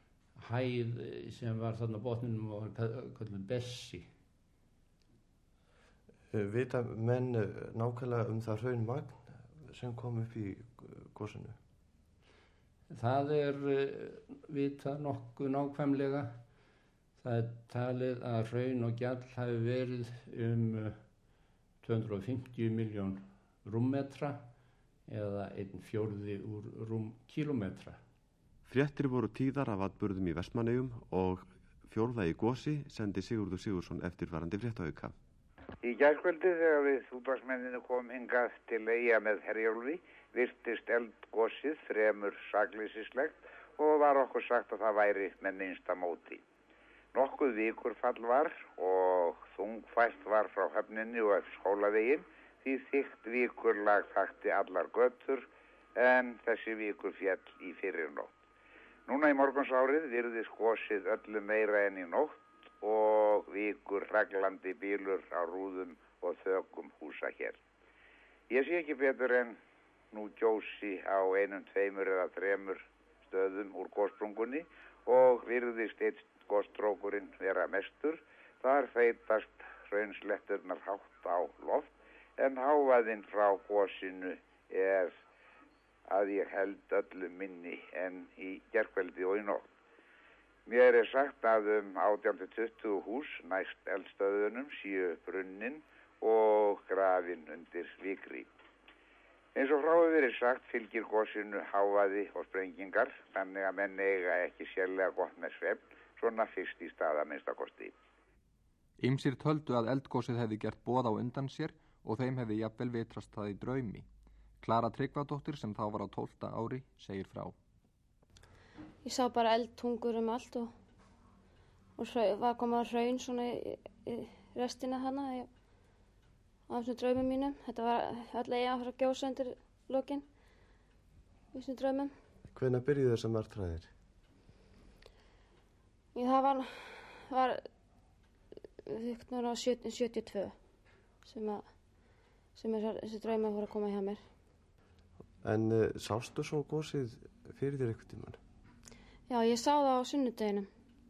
hæð sem var þarna botninum og var Bessi. Vita menn nákvæmlega um það raun magn sem kom upp í góðsunu? Það er vita nokkuð nákvæmlega. Það er talið að raun og gjall hafi verið um 250 miljón rúmmetra eða einn fjórði úr rúmkilometra Fréttir voru tíðar af atbörðum í Vestmannegjum og fjórða í gósi sendi Sigurður Sigursson eftirvarandi fréttauka. Í gærskvöldi þegar við útvarsmenninu kom hingað til eiga með Herjólfi virtist eldgósið fremur saglýsislegt og var okkur sagt að það væri með minnsta móti. Nokkuð vikur fall var og þungfæst var frá höfninni og skólavegin því þygt vikur lag þakti allar göttur en þessi vikur fjall í fyrirnótt. Núna í morgunsárið virðist gósið öllu meira enn í nótt og vikur raglandi bílur á rúðum og þögum húsa hér. Ég sé ekki betur en nú gjósi á einum, tveimur eða þremur stöðum úr gósprungunni og virðist eitt góstrókurinn vera mestur. Þar feitast raunsletturnar hátt á loft en háaðinn frá gósinu er að ég held öllu minni en í gerkveldi og í nótt. Mér er sagt að um 18-20 hús næst eldstöðunum síu brunnin og grafin undir vikri. Eins og frá verið sagt fylgir gósinu háaði og sprengingar þannig að menn eiga ekki sérlega gott með svefn svona fyrst í staða minnstakosti. Ymsir töldu að eldgósið hefði gert bóð á undan sér og þeim hefði jafnvel vitrast það í draumi. Klara Tryggvadóttir sem þá var á 12. ári segir frá. Ég sá bara eldtungur um allt og, og var komað að raun svona í, í restina hana á þessum draumum mínum. Þetta var alltaf ég að fara að gjósa undir lokin í þessum draumum. Hvena byrjuð þessar margtræðir? Það var, var viknur á 72 sem að sem þessi draumar voru að koma hjá mér. En uh, sástu svo gósið fyrir þér ykkur tíman? Já, ég sá það á sunnudeginum,